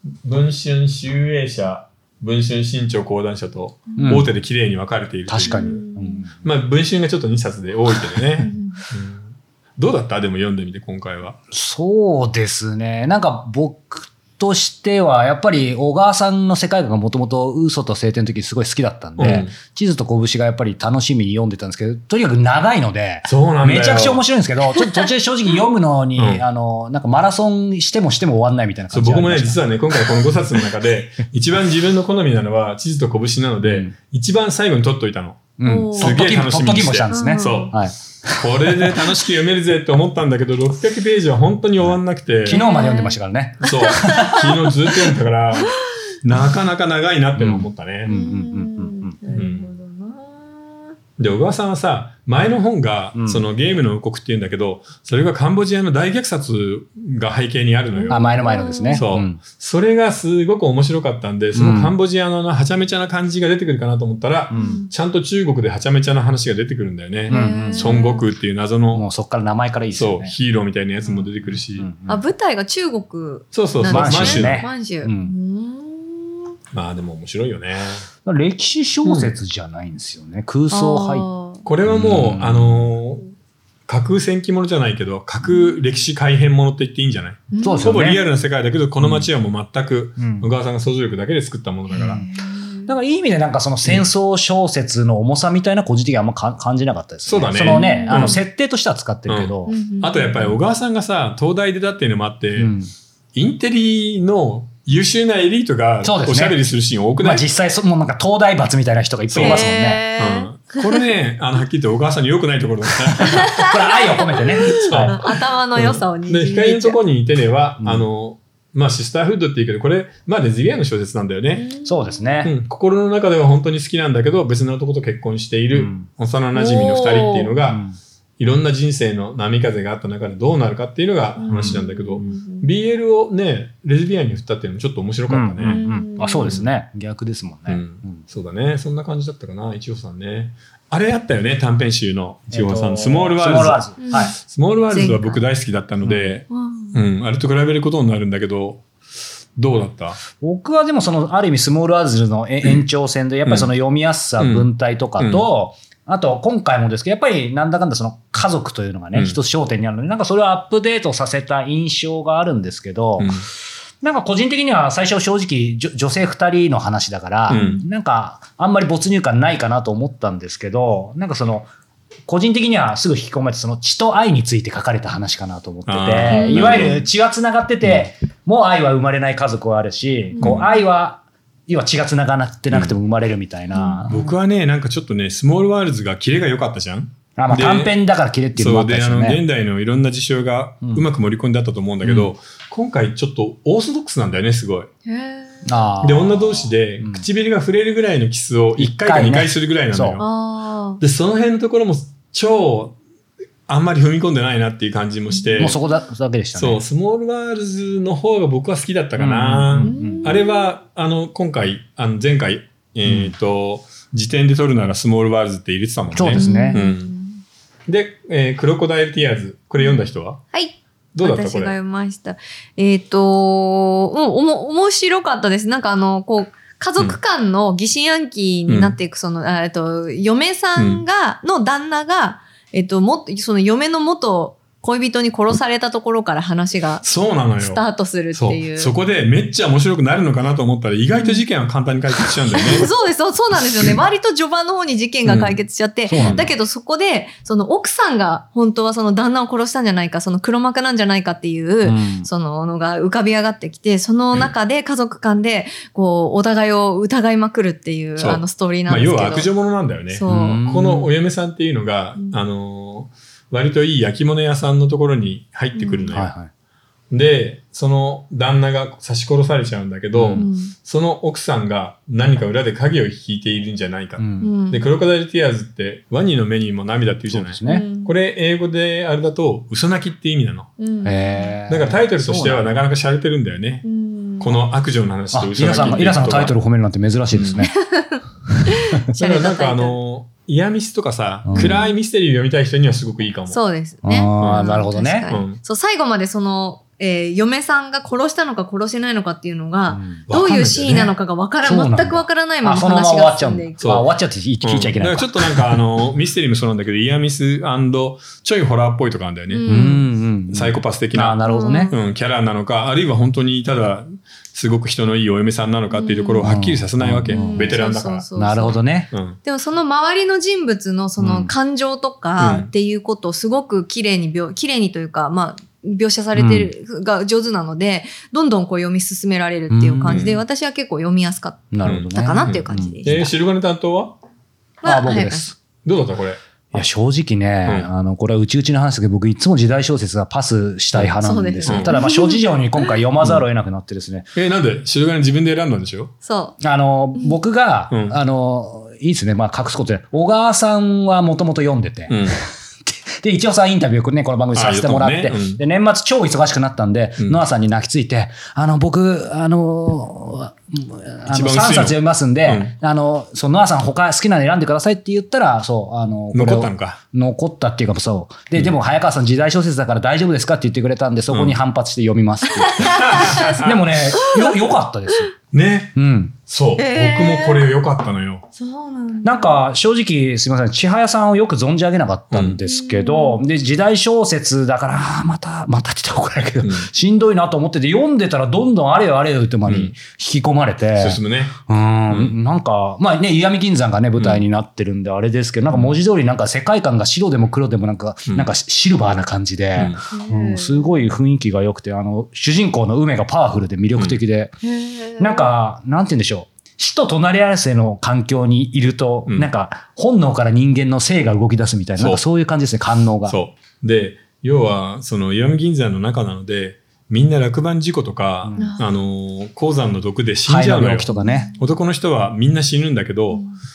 文春集英社文春新潮講談社とうんうん大手で綺麗に分かれているという確かに。ううんんまあ文春がちょっと2冊で多いけど ね、うんどうだったでも読んでみて今回はそうですね。なんか僕としては、やっぱり小川さんの世界観がもともと嘘と晴天の時すごい好きだったんで、うん地図と拳がやっぱり楽しみに読んでたんですけど、とにかく長いので、そうなんだよめちゃくちゃ面白いんですけど、ちょっと途中正直読む のに、うんあの、なんかマラソンしてもしても終わんないみたいなそ感うじ僕もね、は実はね、今回この5冊の中で、一番自分の好みなのは、地図と拳なので、うん一番最後に取っといたの。うん、すとっとげえきも、楽としみっとにしてきもしたんですね。そうはい。これで楽しく読めるぜって思ったんだけど、600ページは本当に終わんなくて。昨日まで読んでましたからね。そう。昨日ずっと読んでたから、なかなか長いなってのを思ったね。うんうんうんなるほどなで、小川さんはさ、前の本が、うんそのゲームの王国っていうんだけど、それがカンボジアの大虐殺が背景にあるのあ、よ。前の前のですね。そうんそれがすごく面白かったんで、そのカンボジアのあのはちゃめちゃな感じが出てくるかなと思ったらう、んちゃんと中国ではちゃめちゃな話が出てくるんだようね。んう孫ん悟空っていう謎の、もうそっから名前からいいですそよう、ね。ヒーローみたいなやつも出てくるしう。んうんあ舞台が中国そうそうそう、なんですね満州ね満州うんうんまあでも面白いよね。歴史小説じゃないんですよね。空想入っあーこれはもう、うんあのー架空戦記物じゃないけど、架空歴史改変物って言っていいんじゃない、んそうでほすよぼねリアルな世界だけど、この街はもう全く、うん小川さんが想像力だけで作ったものだから。うんうんだからいい意味でなんかその戦争小説の重さみたいな個人的にあんまか感じなかったですそね。うだねのね、うんあの設定としては使ってるけど。あとやっぱり小川さんがさ、東大出たっていうのもあって、うんインテリの優秀なエリートがそうですねおしゃべりするシーン多くまなあい、実際そ、もうなんか東大罰みたいな人がいっぱいいますもんね。へーうん、これね、あの、はっきり言って小川さんに良くない ところだった。これ愛を込めてね。はい頭の良さを握で、光のところにいてねは、うんあの、まあ、シスターフードっていうけど、これ、まあ、レズビアンの小説なんだよね。そうですうね。ん、心の中では本当に好きなんだけど別の男と結婚している、うん幼なじみの2人っていうのが、うんいろんな人生の波風があった中でどうなるかっていうのが話なんだけど、BL をねレズビアンに振ったっていうのもちょっと面白うかんったね、うんうんあそうですね。逆ですもんね。うんうんそうだねそんな感じだったかな一応さんねあれあったよね短編集の一応さん、えっとスモールワールスモズールワールズ。はい。スモールワールズは僕大好きだったので、うんうんあれと比べることになるんだけどどうだった僕はでもそのある意味スモールアズルのえ延長線でやっぱりその読みやすさうん文体とかと、あと今回もですけどやっぱりなんだかんだその家族というのがうんね一つ焦点にあるのでなんかそれをアップデートさせた印象があるんですけど、うんなんか個人的には最初正直じょ女性2人の話だから、うんなんかあんまり没入感ないかなと思ったんですけどなんかその個人的にはすぐ引き込まれてその血と愛について書かれた話かなと思ってあーていわゆる血はつながってて、もう愛は生まれない家族はあるし、うんこう愛は要は血がつながってなくても生まれるみたいな、うん僕はねなんかちょっとねスモールワールズがキレが良かったじゃんあまあ、で短編だから切れっていうのもそうあったで、ですあよの、ね。現代のいろんな事象がうんうまく盛り込んであったと思うんだけど、今回ちょっとオーソドックスなんだよね、すごい。へーあーで、女同士でうん唇が触れるぐらいのキスを1回一か回ね2回するぐらいなんだそよ。あで、その辺のところも超、あんまり踏み込んでないなっていう感じもして、もうそこだだけでしたね。そう、スモールワールズの方が僕は好きだったかな。うんーあれは、あの、今回、あの前回、えっ、と、時点で撮るならスモールワールズって入れてたもんね。そうですねうんで、えークロコダイルティアーズ、これ読んだ人ははいどうだった私こがれ。読みました。えっ、ともうおも、面白かったです。なんかあの、こう、家族間の疑心暗鬼になっていく、その、あえっと、嫁さんが、の旦那が、えっと、もっと、その嫁の元恋人に殺されたところから話がそうなのよ。スタートするっていう。そうそこでめっちゃ面白くなるのかなと思ったら意外と事件は簡単に解決しちゃうんだよね。そうですそう、そうなんです よね。割と序盤の方に事件が解決しちゃって、そうなんだけどそこで、その奥さんが本当はその旦那を殺したんじゃないか、その黒幕なんじゃないかっていう、うんそののが浮かび上がってきて、その中で家族間で、こう、お互いを疑いまくるっていう、そうあのストーリ ーなまあんですけ要ど。は悪女者なんだよね。そう。うんこのお嫁さんっていうのが、うんあのー割といい焼き物屋さんのところに入ってくるのよ。はいはい。で、その旦那が刺し殺されちゃうんだけど、ううんその奥さんが何か裏で影を引いているんじゃないか。うんうんで、クロコダイルティアーズって、ワニの目にも涙って言うじそゃうなでいすね。うんこれ英語であれだと、嘘泣きって意味なの。うんえだからタイトルとしてはなかなか洒落てるんだよね。うんこの悪女の話あと、嘘イ泣ラきさんっが、てイいうラさんの言葉タイトルを褒めるなんて珍しいですね。だからなんかあのー、嫌ミスとかさ、うん暗いミステリーを読みたい人にはすごくいいかも。そうですね。あーうんなるほどね確かにうんそう、最後までその、えー嫁さんが殺したのか殺してないのかっていうのが、うんどういうシーンなのかがわからそうなんん、だ全くわから ないままあそのまま話終わがっちゃ進うんんだ。であいく。そう終わっちゃうって聞いちゃいけなういんだからちょか。っとなんかあの、ミステリーもそうなんだけど、イヤミスちょいホラーっぽいとかなんだよね。うんんサイコパス的ああー、な、なるほどね。うん、キャラなのか、あるいは本当にただ、すごく人のいいお嫁さんなのかっていうところをはっきりさせないわけ。ううんんベテランだから。そうそうそうなるほどね。うんでもその周りの人物のそうのん感情とかっていうことをすごく綺麗に描、綺麗にというか、まあ、描写されてる、が上手なので、どんどんこう読み進められるっていう感じで、うん私は結構読みやすかっなるほどね。たかなっていう感じでした。で、シルバネ担当はまあ、僕早で川さす。どうだったこれ。いや、正直ね、うあの、これはうちうちの話ですけど、僕いつも時代小説がパスしたい派なんそうでですすよねただ、まあ、諸事情に今回読まざるを得なくなってですね。え、なんでシルバネ自分で選んだんでしょんそあの、僕が、うんあの、いいですね。まあ、隠すことで。小川さんはもともと読んでて。うん。で、一応さ、インタビューをね、この番組させてもらって、あ言うともねうんで、年末超忙しくなったんで、うんノアさんに泣きついて、あの、僕、あのー、あ一番薄いのの3冊読みますんで、うあの、そう、ノアさん他好きなの選んでくださいって言ったら、そう、あの、これを残ったのか。残ったっていうか、そう。で、うんでも、早川さん時代小説だから大丈夫ですかって言ってくれたんで、そこに反発して読みますって言って。でもね、よ、良かったですよ。ね。うん。そう。へー僕もこれ良かったのよう。。そうなんだ。なんか、正直、すみません、千早さんをよく存じ上げなかったんですけど、で、時代小説だから、あーまた、またって言ったら怒られるけど、うんしんどいなと思ってて、読んでたらどんどんあれよあれよって間うんに引き込まれて、進むね。うん、うなんか、まあね、石見銀山がね、舞台になってるんで、あれですけど、なんか文字通りなんか世界観が白でも黒でもなんか、うんなんかシルバーな感じで、うんすごい雰囲気が良くて、あの、主人公の梅がパワフルで魅力的で、なん、か、なんて言うんでしょう。死と隣り合わせの環境にいると、うんなんか、本能から人間の性が動き出すみたいな、そうなんかそういう感じですね、官能が。そう。で、要は、その、石見銀山の中なので、みんな落盤事故とか、うんあのー、鉱山の毒で死ん肺じゃのうのよ病気。とかね。男の人はみんな死ぬんだけど、